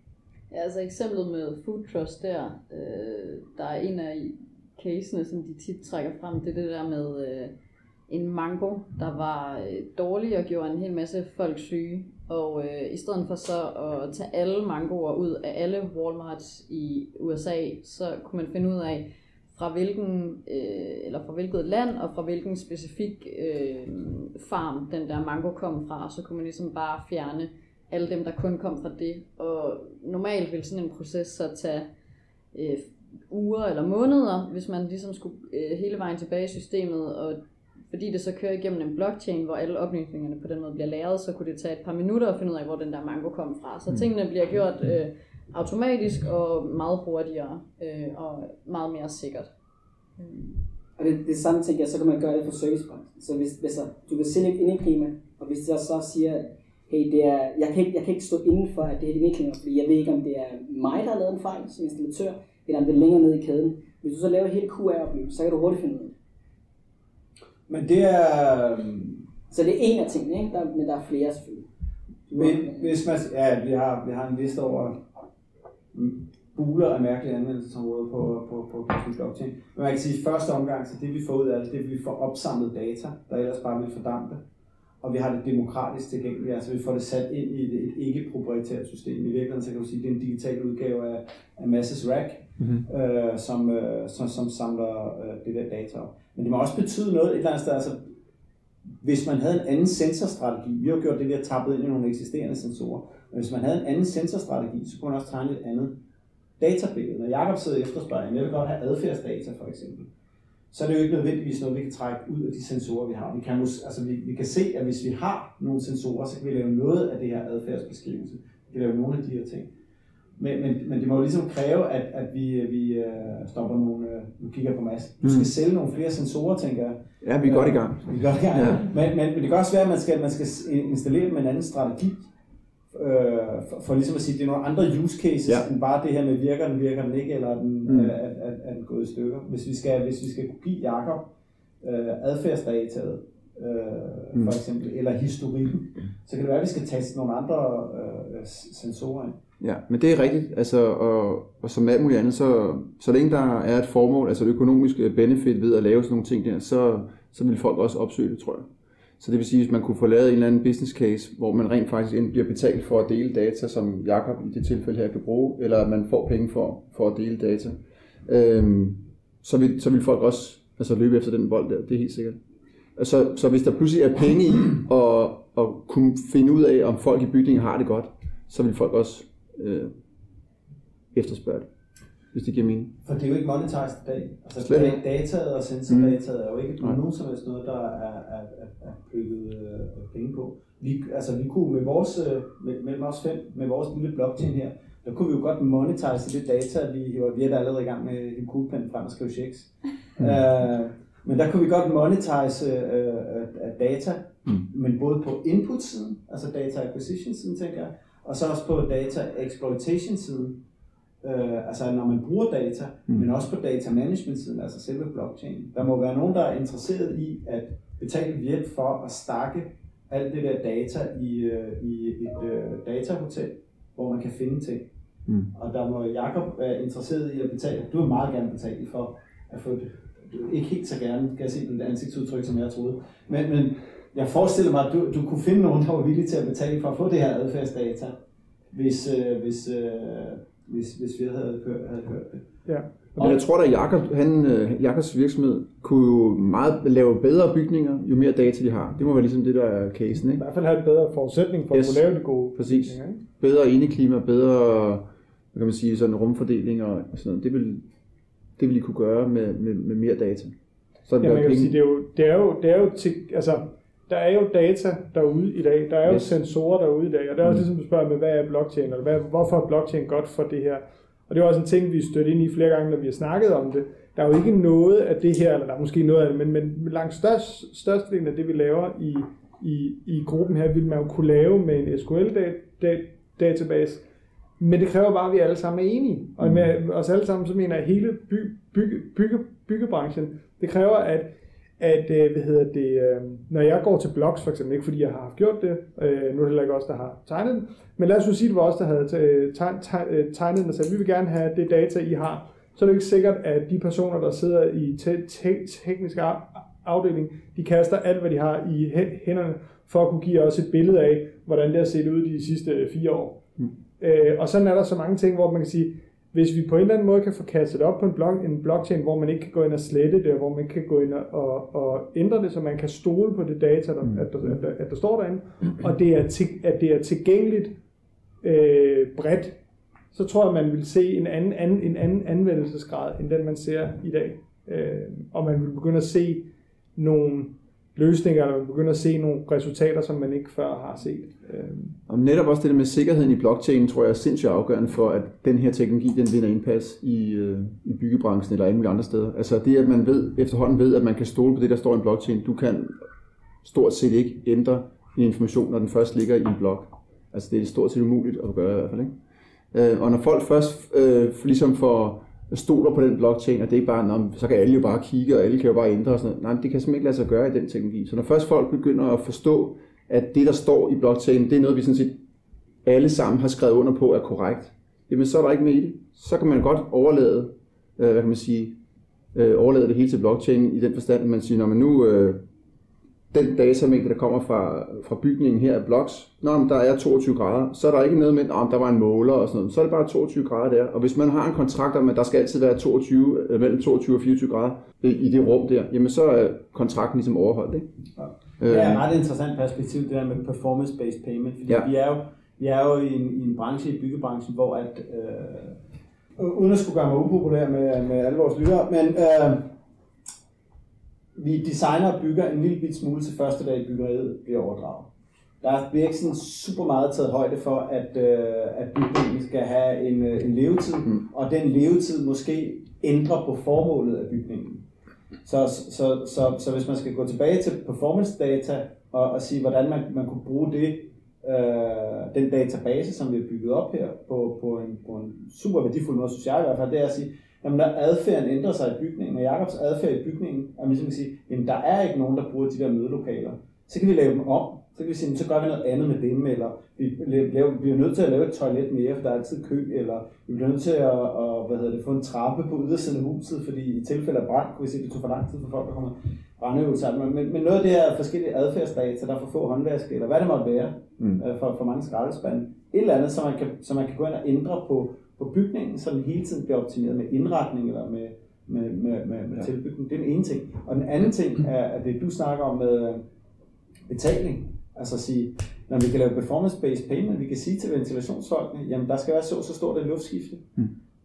Ja, altså eksemplet med Food Trust der, øh, der er en af casene, som de tit trækker frem, det er det der med øh, en mango, der var øh, dårlig og gjorde en hel masse folk syge. Og øh, i stedet for så at tage alle mangoer ud af alle Walmarts i USA, så kunne man finde ud af, fra hvilken, øh, eller fra hvilket land og fra hvilken specifik øh, farm den der mango kom fra, så kunne man ligesom bare fjerne alle dem, der kun kom fra det. Og normalt ville sådan en proces så tage øh, uger eller måneder, hvis man ligesom skulle øh, hele vejen tilbage i systemet, og fordi det så kører igennem en blockchain, hvor alle oplysningerne på den måde bliver lagret, så kunne det tage et par minutter at finde ud af, hvor den der mango kom fra. Så tingene bliver gjort øh, automatisk og meget hurtigere øh, og meget mere sikkert. Og det, det samme tænker jeg, så kan man gøre det for servicebranchen. Så hvis, hvis der, du kan sælge et indeklima, og hvis jeg så siger, hey, det er, jeg, kan ikke, jeg kan ikke stå inden for, at det er et indeklima, fordi jeg ved ikke, om det er mig, der har lavet en fejl som installatør, eller om det er længere nede i kæden. Hvis du så laver hele QR-oplevelse, så kan du hurtigt finde ud af det. Men det er... Så det er en af tingene, ikke? Der, men der er flere selvfølgelig. Men hvis man, ja, vi har, vi har en liste over buler af mærkelige anvendelsesområder på, på, på, på blockchain. Men man kan sige, at første omgang, så det vi får ud af det, det er, at vi får opsamlet data, der ellers bare vil fordampe. Og vi har det demokratisk tilgængeligt, altså vi får det sat ind i et, et ikke-proprietært system. I virkeligheden så kan du sige, at det er en digital udgave af, af Masses Rack, mm-hmm. øh, som, øh, som, som samler øh, det der data op. Men det må også betyde noget et eller andet sted, altså hvis man havde en anden sensorstrategi, vi har gjort det, vi har tappet ind i nogle eksisterende sensorer, men hvis man havde en anden sensorstrategi, så kunne man også tegne et andet databillede. Når Jacob sidder og efterspørger, jeg vil godt have adfærdsdata for eksempel, så er det jo ikke nødvendigvis noget, vi kan trække ud af de sensorer, vi har. Vi kan, altså, vi, vi kan se, at hvis vi har nogle sensorer, så kan vi lave noget af det her adfærdsbeskrivelse. Vi kan lave nogle af de her ting. Men, men, men det må jo ligesom kræve, at, at vi, vi uh, stopper nogle, uh, nu kigger på Mads, du skal Mm. sælge nogle flere sensorer, tænker jeg. Ja, vi er godt i gang. Vi gør det, ja. Ja. men, men, men det kan også være, at man skal, man skal installere med en anden strategi, øh, for, for ligesom at sige, det er nogle andre use cases, Ja. end bare det her med, virker den, virker den ikke, eller er den, Mm. er, er, er den gået i stykker. Hvis vi skal, hvis vi skal kunne give Jacob øh, adfærdsdataet, øh, Mm. mm. for eksempel, eller historikken, så kan det være, at vi skal teste nogle andre øh, sensorer ind. Ja, men det er rigtigt. Altså, og, og som alt muligt andet, så, så længe der er et formål, altså et økonomisk benefit ved at lave sådan nogle ting der, så, så vil folk også opsøge det, tror jeg. Så det vil sige, hvis man kunne få lavet en eller anden business case, hvor man rent faktisk enten bliver betalt for at dele data, som Jakob i det tilfælde her kan bruge, eller at man får penge for, for at dele data, øhm, så, vil, så vil folk også altså, løbe efter den bold der, det er helt sikkert. Så, så hvis der pludselig er penge i at, at kunne finde ud af, om folk i bygningen har det godt, så vil folk også øh, efterspørge det, hvis det giver mening. For det er jo ikke monetized i dag. Altså Slet ikke. dataet og sensordataet er jo ikke Nej. nogen som helst noget, der er, er, er, er bygget øh, penge på. Vi, altså vi kunne med vores, øh, med, mellem os fem, med vores lille blockchain her, der kunne vi jo godt monetize det data, vi hiver, vi er da allerede i gang med en kuglepen frem og skrive checks. Mm. Øh, men der kunne vi godt monetize øh, øh, data, Mm. men både på input-siden, altså data acquisition-siden, tænker jeg, og så også på data exploitation-siden, øh, altså når man bruger data, Mm. men også på data management-siden, altså selve blockchain. Der må være nogen, der er interesseret i at betale hjælp for at stakke alt det der data i, øh, i et øh, datahotel, hvor man kan finde ting. Mm. Og der må Jakob være interesseret i at betale. Du vil meget gerne betale for at få det. Du ikke helt så gerne, kan jeg se på dit ansigtsudtryk, som jeg troede. Men, men jeg forestiller mig, at du, du kunne finde nogen, der var villige til at betale for at få det her adfærdsdata, hvis, øh, hvis, øh, hvis, hvis vi havde kørt, havde kørt det. Ja. Og jeg tror da, at Jakob, han, øh, Jakobs virksomhed kunne jo meget lave bedre bygninger, jo mere data de har. Det må være ligesom det, der er casen, I ikke? hvert fald have et bedre forudsætning for Yes. at kunne lave de gode Præcis. ikke? Bedre indeklima, bedre hvad kan man sige, sådan rumfordeling og, sådan noget. Det vil, det vil I kunne gøre med, med, med mere data. Så Ja, bliver man kan penge- sige, det er jo, det er jo, det er jo til, altså, der er jo data derude i dag, der er jo Yes. sensorer derude i dag, og det er også Mm. ligesom, du spørger med, hvad er blockchain, eller hvad, hvorfor er blockchain godt for det her? Og det er også en ting, vi stødt ind i flere gange, når vi har snakket om det. Der er jo ikke noget af det her, eller der er måske noget af det, men, men langt størst, størstedelen af det, vi laver i, i, i gruppen her, vil man jo kunne lave med en SQL-database, men det kræver bare, at vi alle sammen er enige. Og med os alle sammen, så mener jeg hele by, bygge, bygge, byggebranchen. Det kræver, at, at øh, hvad hedder det, øh, når jeg går til blogs for eksempel, ikke fordi jeg har gjort det, øh, nu er det heller ikke os, der har tegnet den, men lad os nu sige, det var os, der havde øh, tegn- tegn- øh, tegnet den og sagde, vi vil gerne have det data, I har. Så er det ikke sikkert, at de personer, der sidder i te- te- teknisk af- afdeling, de kaster alt, hvad de har i hæ- hænderne, for at kunne give os et billede af, hvordan det har set ud de sidste fire år. Øh, og sådan er der så mange ting, hvor man kan sige, hvis vi på en eller anden måde kan få kastet op på en, blok, en blockchain, hvor man ikke kan gå ind og slette det, og hvor man ikke kan gå ind og, og, ændre det, så man kan stole på det data, der, at, der, at, der, at der står derinde, og det er, til, at det er tilgængeligt øh, bredt, så tror jeg, man vil se en anden, anden, en anden anvendelsesgrad, end den man ser i dag. Øh, og man vil begynde at se nogle løsninger, eller man begynder at se nogle resultater, som man ikke før har set. Øhm. Og netop også det der med sikkerheden i blockchain, tror jeg er sindssygt afgørende for, at den her teknologi, den vinder indpas i, øh, i byggebranchen eller alle mulige andre steder. Altså det, at man ved, efterhånden ved, at man kan stole på det, der står i en blockchain. Du kan stort set ikke ændre en information, når den først ligger i en blok. Altså det er stort set umuligt at gøre i hvert fald. Ikke? Øh, og når folk først øh, ligesom får stoler på den blockchain, og det er ikke bare, "Nå, så kan alle jo bare kigge, og alle kan jo bare ændre og sådan noget. Nej, men det kan simpelthen ikke lade sig gøre i den teknologi. Så når først folk begynder at forstå, at det, der står i blockchain, det er noget, vi sådan set alle sammen har skrevet under på er korrekt, jamen så er der ikke mere i det. Så kan man godt overlade, øh, hvad kan man sige, øh, overlade det hele til blockchain i den forstand, at man siger, når man nu øh, den datamængde, der kommer fra, fra bygningen her af blocks, når der er 22 grader, så er der ikke noget med, om der var en måler og sådan noget. Så er det bare 22 grader der. Og hvis man har en kontrakt om, at der skal altid være 22, øh, mellem 22 og 24 grader i, i det rum der, jamen så er kontrakten ligesom overholdt. Ikke? Det er et ret interessant perspektiv, det der med performance-based payment, fordi Ja. ja. vi er jo, vi er jo i, en, i en branche, i byggebranchen, hvor at, øh, uden at skulle gøre mig upopulær med, med alle vores lyttere, men øh, vi designer og bygger en lille bit smule til første dag, byggeriet bliver overdraget. Der bliver ikke sådan super meget taget højde for, at, øh, at bygningen skal have en, øh, en levetid, mm. og den levetid måske ændrer på formålet af bygningen. Så, så, så, så hvis man skal gå tilbage til performance data og, og sige, hvordan man, man kunne bruge det, øh, den database, som vi har bygget op her, på, på, en, på en super værdifuld måde, synes jeg i hvert fald, det er at sige, jamen når adfærden ændrer sig i bygningen, når Jacobs adfærd i bygningen, er man at sige, jamen der er ikke nogen, der bruger de der mødelokaler. Så kan vi lave dem om, så kan vi sige, så gør vi noget andet med dem, eller vi, laver, vi er nødt til at lave et toilet mere, for der er altid kø, eller vi bliver nødt til at, at hvad hedder det, få en trappe på ydersiden af huset, fordi i tilfælde af brand, kunne vi se, at det tog for lang tid for folk, der kommer brandøvelser. Men, men, men noget af det er forskellige adfærdsdata, der er for få håndvaske, eller hvad det måtte være, Mm. øh, for, for mange skraldespande. Et eller andet, så man, kan, så man kan gå ind og ændre på, på bygningen, så den hele tiden bliver optimeret med indretning eller med, med, med, med, med Ja. tilbygning. Det er den ene ting. Og den anden ting er, er det, du snakker om med øh, betaling. Altså at sige, når vi kan lave performance-based payment, vi kan sige til ventilationsfolkene, jamen der skal være så så stort et luftskifte. Mm.